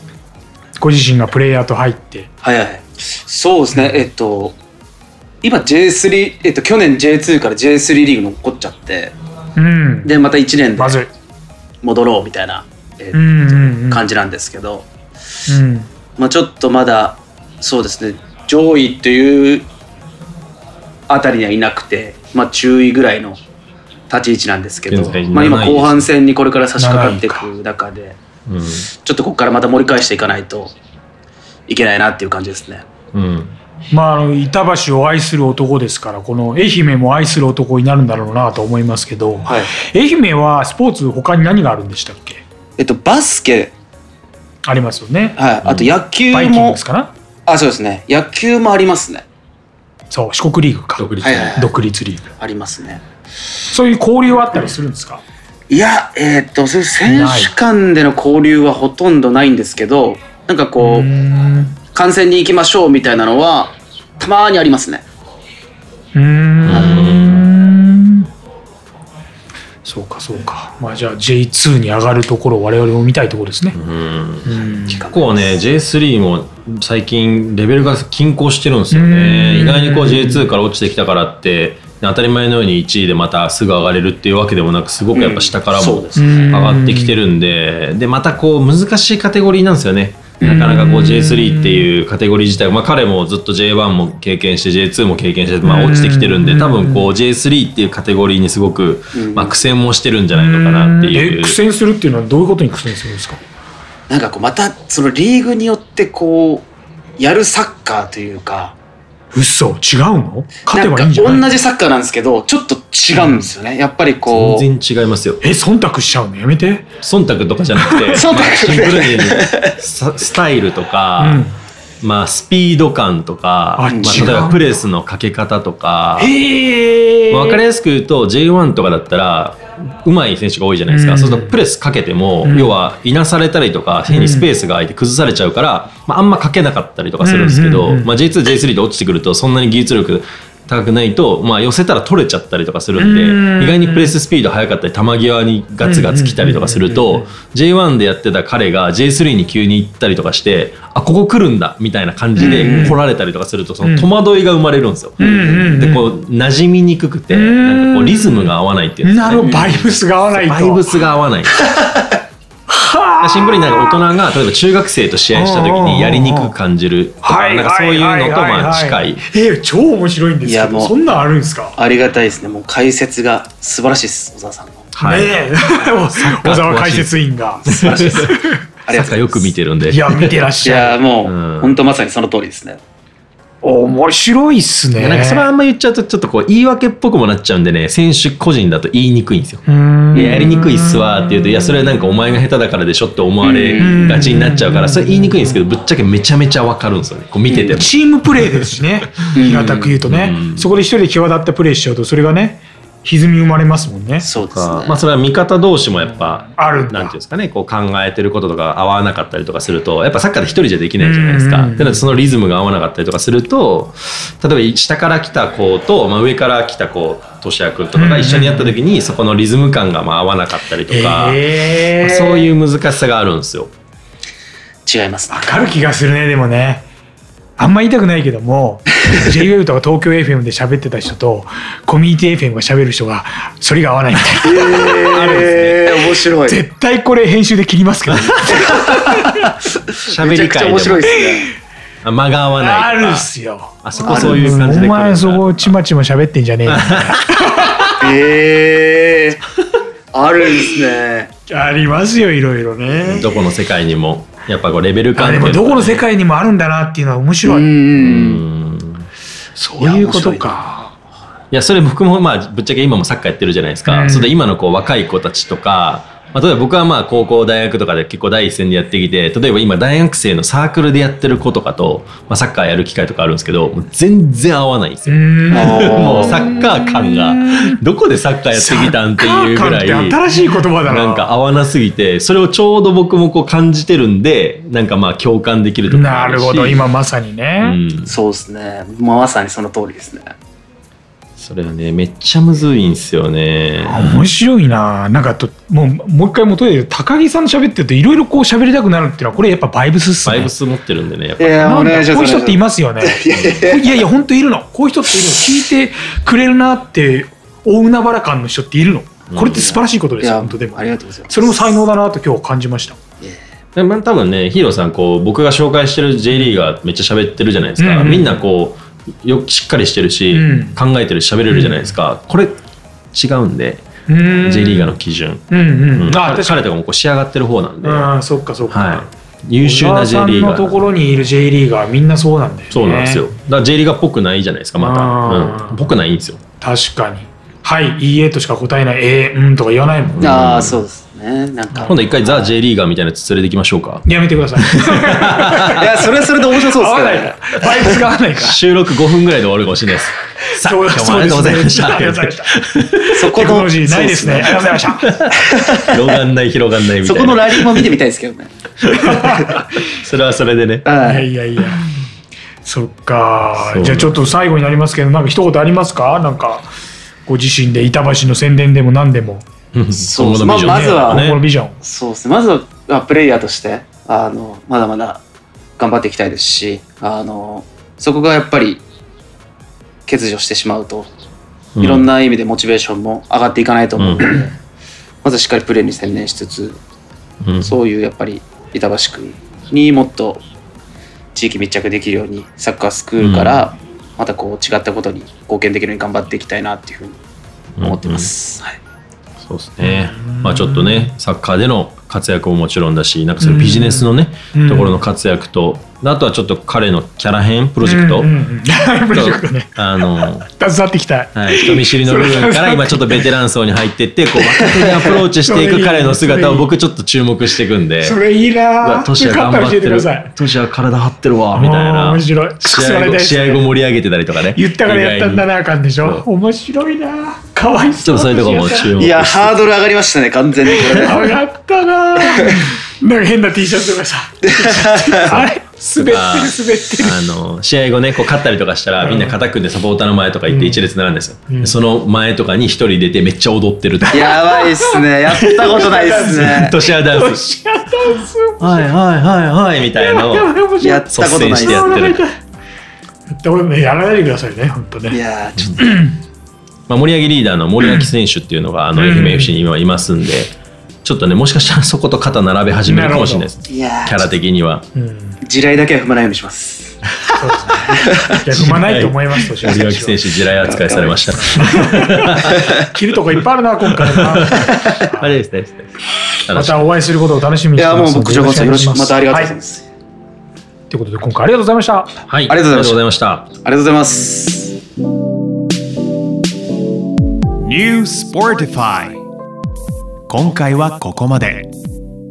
ご自身がプレイヤーと入ってはいはい。そうですね、えっと、今 J3、えっと、去年 J2 から J3 リーグに残っちゃって、うんで、また1年まずいで戻ろうみたいな、えうんうんうん感じなんですけど、うんまあ、ちょっとまだそうですね上位というあたりにはいなくて、まあ、中位ぐらいの立ち位置なんですけど現在、まあ、今7位です後半戦にこれから差し掛かっていく中でうんちょっとここからまた盛り返していかないといけないなっていう感じですね。うんまああの板橋を愛する男ですからこの愛媛も愛する男になるんだろうなと思いますけど、はい愛媛はスポーツ他に何があるんでしたっけえっと、バスケ、ありますよねはい、あと野球バイキンもグスかなあそうですね野球もありますねそう四国リーグか独立はいはいはい独立リーグありますねそういう交流はあったりするんですかいやえっとそういう選ない手間での交流はほとんどないんですけどなんかこう、うん観戦に行きましょうみたいなのはたまにありますねうーんそうかそうかまあじゃあ J2 に上がるところを我々も見たいところですねうん、うん結構ね J3 も最近レベルが均衡してるんですようんね意外にこう J2 から落ちてきたからって当たり前のように1位でまたすぐ上がれるっていうわけでもなくすごくやっぱ下からそうもですねう上んがってきてるんででまたこう難しいカテゴリーなんですよねなかなかこう J3 っていうカテゴリー自体、まあ、彼もずっと J1 も経験して J2 も経験して、まあ、落ちてきてるんうでん多分こう J3 っていうカテゴリーにすごく、うんまあ、苦戦もしてるんじゃないのかなってういんえう苦戦するっていうのはどういうことに苦戦するんですかなんかこうまたそのリーグによってこうやるサッカーというか嘘違うの勝てばいいんじゃないんか同じサッカーなんですけどちょっと違うんですよね、やっぱりこう全然違いますよえ忖度しちゃうのやめて、忖度とかじゃなくて忖度まあシンプルにさスタイルとか、うん、まあ、スピード感とか、まあ、あ例違うんえだばプレスのかけ方とか、ええまあ分かりやすく言うと J1 とかだったらうまい選手が多いじゃないですか、うんそうするとプレスかけても、うん要はいなされたりとか変にスペースが空いて崩されちゃうから、まあ、あんまかけなかったりとかするんですけど、うんうんうんまあ、J2J3 で落ちてくるとそんなに技術力高くないと、まあ、寄せたら取れちゃったりとかするんで、うん意外にプレススピード速かったり球際にガツガツ来たりとかすると、うんうんうん J1 でやってた彼が J3 に急に行ったりとかしてあここ来るんだみたいな感じで来られたりとかするとその戸惑いが生まれるんですよ。うんうんうんでこう馴染みにくくてうんなんかこうリズムが合わないっていうんですなかるほねどバイブスが合わないとバイブスが合わないシンプルになんか大人が例えば中学生と試合した時にやりにくく感じるとはかいなんかそういうのとまあ近 いえー超面白いんですいけやどもうそんなんあるんですかありがたいですねもう解説が素晴らしいです小沢さんのはいねえ小沢解説委員が素晴らしいですありがサッカとーうよござくいます見てるんでいや見てらっいしゃやるもう、うん本当まさにその通りですね面白いっすねなんかそれあんま言っちゃうとちょっとこう言い訳っぽくもなっちゃうんでね選手個人だと言いにくいんですよ。うーんいややりにくいっすわーって言うといやそれはなんかお前が下手だからでしょって思われがちになっちゃうからそれ言いにくいんですけどぶっちゃけめちゃめちゃわかるんですよねこう見てても。チームプレーですしねうん平たく言うとねうんそこで一人で際立ってプレーしちゃうとそれがね歪み生まれますもんねそうですねか、まあ、それは味方同士もやっぱあるなんんていうんだですかねこう考えてることとか合わなかったりとかするとやっぱサッカーで一人じゃできないじゃないですうんか。うんうんでなのでそのリズムが合わなかったりとかすると例えば下から来た子と、まあ、上から来た子としやくんとかが一緒にやった時にそこのリズム感がまあ合わなかったりとか、まえあーそういう難しさがあるんですよ。違いますねわかる気がするねでもねあんま言いたくないけ ども JWAVE とか東京 FM で喋ってた人とコミュニティ FM が喋る人がそれが合わないみたいなあるんですね面白い絶対これ編集で切りますけどね喋めちゃりくちゃ会面で白もいですねあ間 が合わあないとるっかすよあそこそういう感じで来るんおだ前そこちまちま喋ってんじゃねえよええ あるんですねありますよいろいろねどこの世界にもやっぱこうレベル感あってでいうのもがどこの世界にもあるんだなっていうのは面う白い、んうんそういうことかいやそれ僕もまあぶっちゃけ今もサッカーやってるじゃないですか、うんそれで今のこう若い子たちとか、まあ、例えば僕はまあ高校大学とかで結構第一線でやってきて例えば今大学生のサークルでやってる子とかと、まあ、サッカーやる機会とかあるんですけどもう全然合わないんですうよ、んもうあサッカー感がどこでサッカーやってきたんっていうぐらいサッカー感って新しい言葉だななんか合わなすぎてそれをちょうど僕もこう感じてるんでなんかまあ共感できるところもなあるしほど今まさにうね、んーそうですねまさにその通りですねそれはねめっちゃむずいんですよね面白いななんかともうもう一回もとで高木さんと喋ってるといろいろこう喋りたくなるっていうのはこれやっぱバイブスっすバイねブス持ってるんでねやっぱいやなおんだ願いしますこういう人っていますよねいやいやいやいやいや本当いるのこういう人 っているの聞いてくれるなって大海原感の人っているのこれって素晴らしいことでいすや本当でもありがとうございますそれも才能だなと今日感じましたでまあ、多分ねヒーローさんこう僕が紹介してる J リーガーめっちゃ喋ってるじゃないですか、うんうんみんなこうよしっかりしてるし、うん考えてるし喋れるじゃないですか、これ違うんで、うーん J リーガーの基準、うんううんんあ彼確か彼とかもこう仕上がってる方なんにで、あそっかそっか、はい、優秀な小 J 沢リーさんガのとーころにいる J リーガーみんなそうなんだよねそうなんですよだから J リーガーっぽくないじゃないですかまた、あーうん、ぽくないんですよ確かにはいいいえとしか答えないえー、うんとか言わないもんねああそうですねなんか今度一回ザ・ J リーガーみたいなやつ連れてきましょうかやめてくださいいやそれはそれで面白そう合ですわけどないねからバイブスが合わないから収録5分ぐらいで終わるかもしれないですさあ今日もありがとうございましたありがとうございましたそこテクノのロジーないですねありがとうございました広がんない広がんないみそたいこなのラリーも見てみたいですけどねそれはそれでねはいやいいやいや。そっかそう。じゃあちょっと最後になりますけど、なんか一言ありますかなんか、ご自身で板橋の宣伝でも何でも、そう今後のビジョンまあまずはね今後のビジョン。そうですねまずはまあプレイヤーとしてあのまだまだ頑張っていきたいですしあのそこがやっぱり欠如してしまうといろんな意味でモチベーションも上がっていかないと思うので、まずしっかりプレーに専念しつつうんそういうやっぱり板橋区にもっと地域密着できるようにサッカースクールからまたこう違ったことに貢献できるように頑張っていきたいなっていうふうに思ってま、す。はいうんそうですねまあちょっとねサッカーでの活躍ももちろんだしなんかそれビジネスのね、うんところの活躍とであとはちょっと彼のキャラ編プロジェクト、うんうんうん、プロジェクトねあの携わっていきたいはい、人見知りの部分から今ちょっとベテラン層に入ってってこう若手にアプローチしていく彼の姿を僕ちょっと注目していくんでそれいいなぁトシよはか頑ったら張教ってえてくるださいトシは体張ってるわみたいあーな面白い試それ合大後事試合後盛り上げてたりとかね言ったからやったんだなあかんでしょそ面白いなぁかわいちそょうっとそういうとこも注目いやしてハードル上がりましたね完全にこれ上がったなぁなんか変な T シャツとかさあれ滑ってる滑ってる あの試合後ねこう勝ったりとかしたらみんな肩組んでサポーターの前とか行って一列並んでるんですよ、うんその前とかに一人出てめっちゃ踊ってるとやばいっすねやったことないっす ねトシはダントスシアダンスはいはいはいはいみたいなのをやばい面白いやったことないっす率先してやってるやったことないやらないでくださいね本当いねやーちょっまあ、森上リーダーの森脇選手っていうのがあのうん FMFC に今いますんで、ちょっとね、もしかしたらそこと肩並べ始めるかもしれないです。といやーキャラ的には。うん地雷だけは踏まないようにしますそうですね。いや、踏まないと思います、年森脇選手、地雷扱いされました。切るとこいっぱいあるな、今回な。 あれですね、ですねま楽しみたお会いすることを楽しいみにしてやまもうすの僕で。ジョコンさんよろしくまたありがとうございはます、いということで、今回ありがとうございました。あはい、りがとうございましたいました。ありがとうございます New Sportify 今回はここまで